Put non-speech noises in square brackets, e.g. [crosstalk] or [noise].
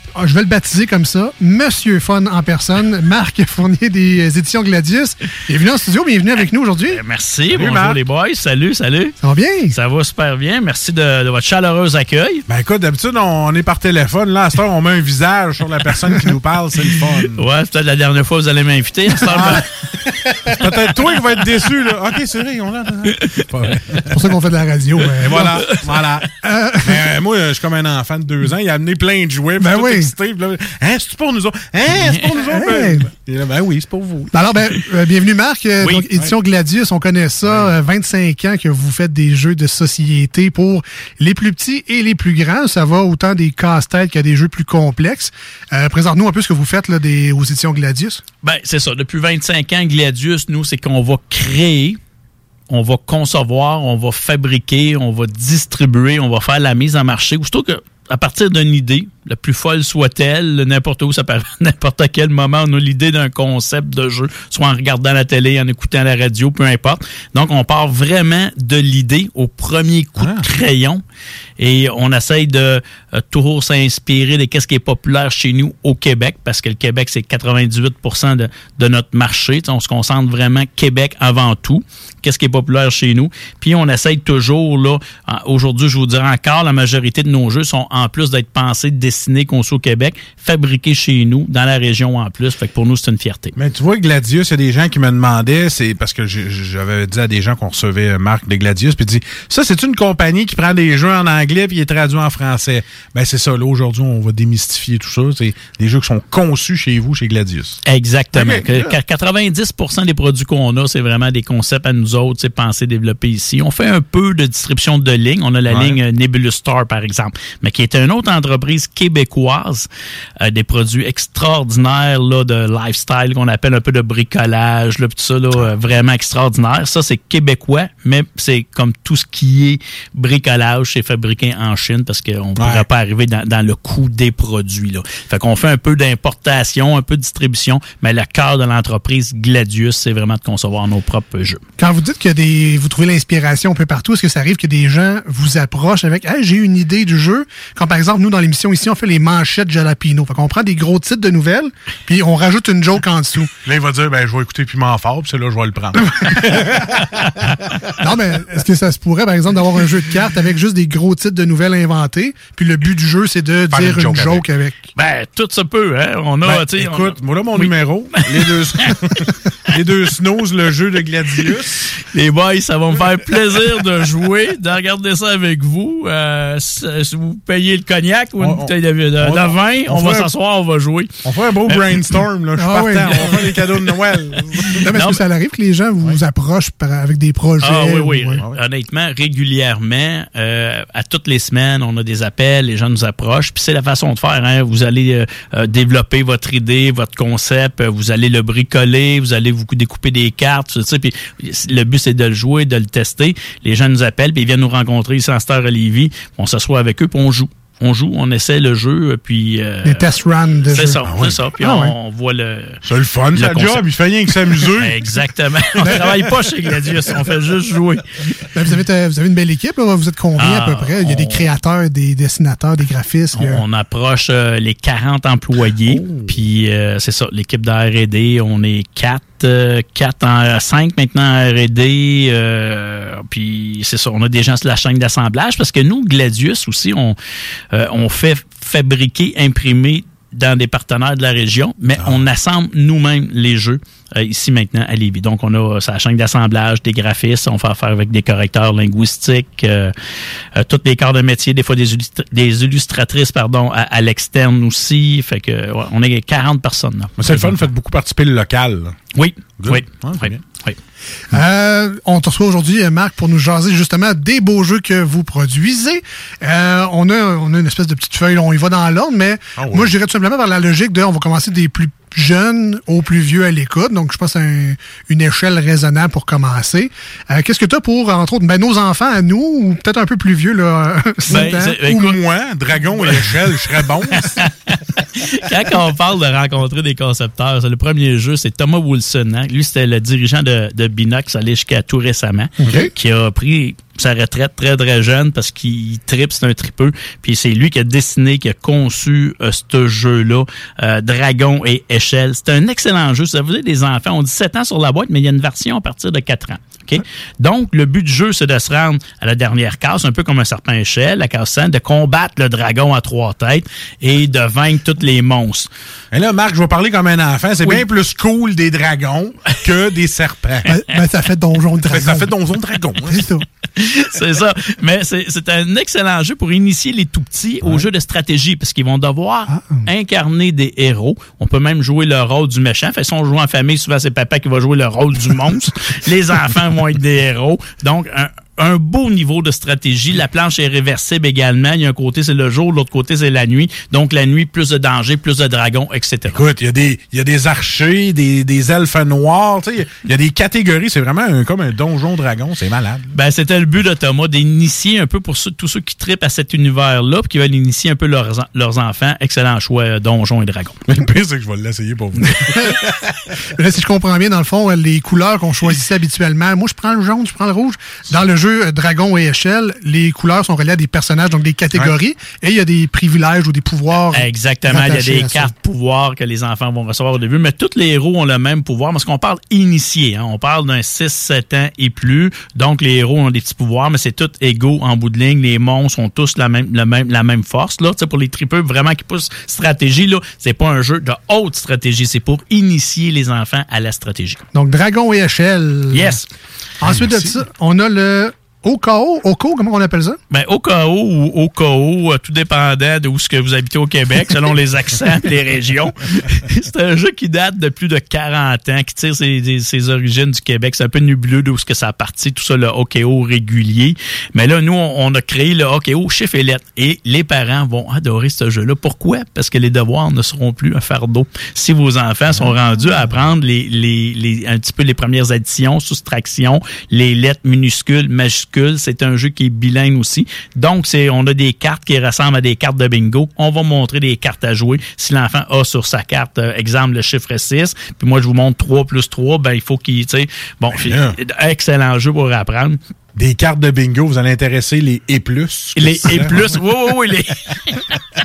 Ah, Je vais le baptiser comme ça. Monsieur Fun en personne, [laughs] Marc Fournier des éditions Gladius. Bienvenue en studio, bienvenue avec nous aujourd'hui. Merci, Salut, bonjour Marc. les boys. Salut, salut. Ça va bien? Ça va super bien. Merci de, de votre chaleureux accueil. Ben écoute, d'habitude, on est par téléphone. Là, à cette heure, on met un visage sur la personne qui nous parle. C'est le fun. Ouais, c'est peut-être la dernière fois que vous allez m'inviter. [laughs] Ah. [laughs] Peut-être toi qui vas être déçu. Là. OK, c'est vrai, on l'a. C'est pour ça qu'on fait de la radio. mais voilà, voilà. Mais, euh, moi, je suis comme un enfant de deux ans. Il a amené plein de jouets. Ben Ben oui. excité, là, hein, c'est pour nous autres? Hein, c'est pour nous autres? Hey. Ben oui, c'est pour vous. Alors, ben, euh, bienvenue Marc. Euh, Oui. Donc, édition Gladius, on connaît ça. euh, 25 ans que vous faites des jeux de société pour les plus petits et les plus grands. Ça va autant des casse-têtes qu'à des jeux plus complexes. Euh, Présente-nous un peu ce que vous faites là, des, aux éditions Gladius. Ben, c'est ça. Depuis 25 ans, Gladius, nous, c'est qu'on va créer, on va concevoir, on va fabriquer, on va distribuer, on va faire la mise en marché. Aussitôt que, à partir d'une idée, la plus folle soit-elle, n'importe où, ça peut [laughs] n'importe quel moment, on a l'idée d'un concept de jeu, soit en regardant la télé, en écoutant la radio, peu importe. Donc, on part vraiment de l'idée au premier coup de crayon et on essaye de euh, toujours s'inspirer de qu'est-ce qui est populaire chez nous au Québec, parce que le Québec, c'est 98 de, de notre marché. On se concentre vraiment Québec avant tout. Qu'est-ce qui est populaire chez nous? Puis on essaye toujours, là, aujourd'hui, je vous dirais encore, la majorité de nos jeux sont, en plus d'être pensés, dessinés, conçus au Québec, fabriqués chez nous, dans la région en plus. Fait que pour nous, c'est une fierté. Mais tu vois, Gladius, il y a des gens qui me demandaient, c'est parce que j'avais dit à des gens qu'on recevait euh, Marc de Gladius, puis dit Ça, c'est une compagnie qui prend des jeux en anglais puis il est traduit en français. Ben, c'est ça. Là, aujourd'hui, on va démystifier tout ça. C'est des jeux qui sont conçus chez vous, chez Gladius. Exactement. Ok, Que- là. que 90% des produits qu'on a, c'est vraiment des concepts à nous autres, c'est pensé, développé ici. On fait un peu de distribution de lignes. On a la Ouais. ligne euh, Nebulous Star, par exemple, mais qui est une autre entreprise québécoise, euh, des produits extraordinaires là, de lifestyle qu'on appelle un peu de bricolage, là, tout ça, là, euh, vraiment extraordinaire. Ça, c'est québécois, mais c'est comme tout ce qui est bricolage, c'est fabriqué en Chine parce qu'on ne pourrait pas arriver dans, dans le coût des produits. Là. Fait qu'on fait un peu d'importation, un peu de distribution, mais le cœur de l'entreprise Gladius, c'est vraiment de concevoir nos propres jeux. Quand vous dites que des, vous trouvez l'inspiration un peu partout, est-ce que ça arrive que des gens vous approchent avec hey, j'ai une idée du jeu? Quand par exemple, nous, dans l'émission ici, on fait les manchettes Jalapino. Fait qu'on prend des gros titres de nouvelles, puis on rajoute une joke en dessous. Là, il va dire ben, Je vais écouter Piment Fort, puis c'est là, je vais le prendre. [laughs] Non, mais est-ce que ça se pourrait, par exemple, d'avoir un jeu de cartes avec juste des gros titres de nouvelles inventés, puis le but du jeu, c'est de Faire dire une une joke joke avec. Ben, tout se peut, hein? On a, Ben, tu sais, écoute, on a- moi là, mon Oui. numéro, les deux, [laughs] les deux snows, le jeu de Gladius. Les boys, ça va me faire plaisir de jouer, de regarder ça avec vous. Euh, si, vous payez le cognac ou une On- bouteille de, de- de on- vin, on, on va fait un- s'asseoir, on va jouer. On fait un beau Euh, brainstorm, là. Je suis Ah partant. oui. On va faire des cadeaux de Noël. [laughs] Non, mais est-ce Non, que ça arrive que les gens vous approchent par- avec des projets? Ah oui, oui. ou- ouais. Honnêtement, régulièrement, euh, à toutes les semaines, on a des appels, les gens nous approchent. Puis c'est la façon de faire. Hein? Vous allez euh, euh, développer votre idée, votre concept, vous allez le bricoler, vous allez vous découper des cartes, tout ça. Puis le but, c'est de le jouer, de le tester. Les gens nous appellent, puis ils viennent nous rencontrer ici en Star à Lévis. On s'assoit avec eux, puis on joue. On joue, on essaie le jeu, puis... euh, Des test runs de C'est ça, Ah c'est ça. Puis Ah on, ouais. on voit le... C'est le fun, le job. Il fait rien que s'amuser. [laughs] Exactement. On travaille pas chez Gladius, on fait juste jouer. Ben, vous, avez, vous avez une belle équipe, là. vous êtes combien à Ah, peu près? Il y a des créateurs, des dessinateurs, des graphistes. On, on approche euh, les 40 employés. Oh. Puis euh, c'est ça, l'équipe de R&D, on est 4, euh, quatre en 5 maintenant en R&D. euh, puis c'est ça, on a des gens sur la chaîne d'assemblage parce que nous, Gladius aussi, on, euh, on fait fabriquer, imprimer dans des partenaires de la région, mais on assemble nous-mêmes les jeux euh, ici maintenant à Lévis. Donc, on a euh, sa chaîne d'assemblage, des graphistes, on fait affaire avec des correcteurs linguistiques, euh, euh, tous les corps de métier, des fois des, illustra- des illustratrices pardon, à, à l'externe aussi. Fait que ouais, on est 40 personnes là. Mais c'est le fun, faites beaucoup participer le local. là. Oui, Good. oui, Ouais, oui. Euh, on te reçoit aujourd'hui, euh, Marc, pour nous jaser justement des beaux jeux que vous produisez. Euh, on, a, on a une espèce de petite feuille, on y va dans l'ordre, mais Ah moi, je dirais tout simplement par la logique de on va commencer des plus jeunes aux plus vieux à l'écoute. Donc, je pense à un- une échelle raisonnable pour commencer. Euh, Qu'est-ce que tu as pour, entre autres, ben, nos enfants à nous, ou peut-être un peu plus vieux, là, [laughs] sept ans? Ou moi, Dragon et échelle, je serais bon. [laughs] Quand on parle de rencontrer des concepteurs, c'est le premier jeu, c'est Thomas Wilson. hein. Lui, c'était le dirigeant de, de Binox, allé jusqu'à tout récemment, qui a pris sa retraite très, très jeune parce qu'il tripe, c'est un tripeux. Puis c'est lui qui a dessiné, qui a conçu euh, ce jeu-là, euh, Dragon et Échelle. C'est un excellent jeu. Ça vous avez des enfants, on dit 7 ans sur la boîte, mais il y a une version à partir de 4 ans. Donc, le but du jeu, c'est de se rendre à la dernière case, un peu comme un serpent échelle, la case 100, de combattre le dragon à trois têtes et de vaincre tous les monstres. Et là, Marc, je vais parler comme un enfant. C'est Oui. bien plus cool des dragons que des serpents. Ben, ben, ça fait donjon de [laughs] dragon. Ça fait donjon de dragon. hein. C'est ça. [laughs] c'est ça. Mais c'est c'est un excellent jeu pour initier les tout petits au jeu de stratégie parce qu'ils vont devoir Ah. incarner des héros. On peut même jouer le rôle du méchant. Fait que si on joue en famille, souvent c'est papa qui va jouer le rôle du monstre. les enfants vont être des héros. Donc, un, un beau niveau de stratégie. La planche est réversible également. Il y a un côté, c'est le jour, l'autre côté, c'est la nuit. Donc, la nuit, plus de danger, plus de dragons, etc. Écoute, il y, a des- il y a des archers, des, des elfes noirs, tu sais, il y a des catégories. C'est vraiment un- comme un donjon dragon. C'est malade. Ben, c'était le but de Thomas, d'initier un peu pour ceux- tous ceux qui trippent à cet univers-là, puis qui veulent initier un peu leurs, leurs enfants. Excellent choix, euh, Donjons et Dragons. Le pire, c'est que je vais l'essayer pour vous. [laughs] Là, si je comprends bien, dans le fond, les couleurs qu'on choisissait habituellement, moi, je prends le jaune, je prends le rouge. Dans le jeu euh, Dragon et Échelle, les couleurs sont reliées à des personnages, donc des catégories, et il y a des privilèges ou des pouvoirs. Exactement. Il y a des ça. cartes pouvoir que les enfants vont recevoir au début, mais tous les héros ont le même pouvoir parce qu'on parle initié. hein. On parle d'un 6-7 ans et plus. Donc, les héros ont des petits pouvoirs, mais c'est tout égaux en bout de ligne. Les monstres ont tous la même, la même, la même force. Là. Pour les tripeux vraiment qui poussent stratégie, là, c'est pas un jeu de haute stratégie. C'est pour initier les enfants à la stratégie. Donc, Dragon et Échelle. Yes. Ensuite de ça, on a le OKO. OKO, comment on appelle ça? Ben, au KO ou au KO, euh, tout dépendant de où ce que vous habitez au Québec, selon les accents et les régions. [laughs] c'est un jeu qui date de plus de 40 ans, qui tire ses, origines du Québec. C'est un peu nébuleux d'où ce que ça a parti, tout ça, le OKO régulier. Mais là, nous, on, on a créé le OKO chiffre et lettres. Et les parents vont adorer ce jeu-là. Pourquoi? Parce que les devoirs ne seront plus un fardeau. Si vos enfants sont rendus à apprendre les, les, les, un petit peu les premières additions, soustractions, les lettres minuscules, majuscules, c'est un jeu qui est bilingue aussi. Donc, c'est, on a des cartes qui ressemblent à des cartes de bingo. On va montrer des cartes à jouer. Si l'enfant a sur sa carte, euh, exemple, le chiffre 6, puis moi, je vous montre 3 plus 3, ben, il faut qu'il, tu sais, bon, excellent jeu pour apprendre. Des cartes de bingo, vous allez intéresser les et plus. Les et plus, oui, oui, oui, les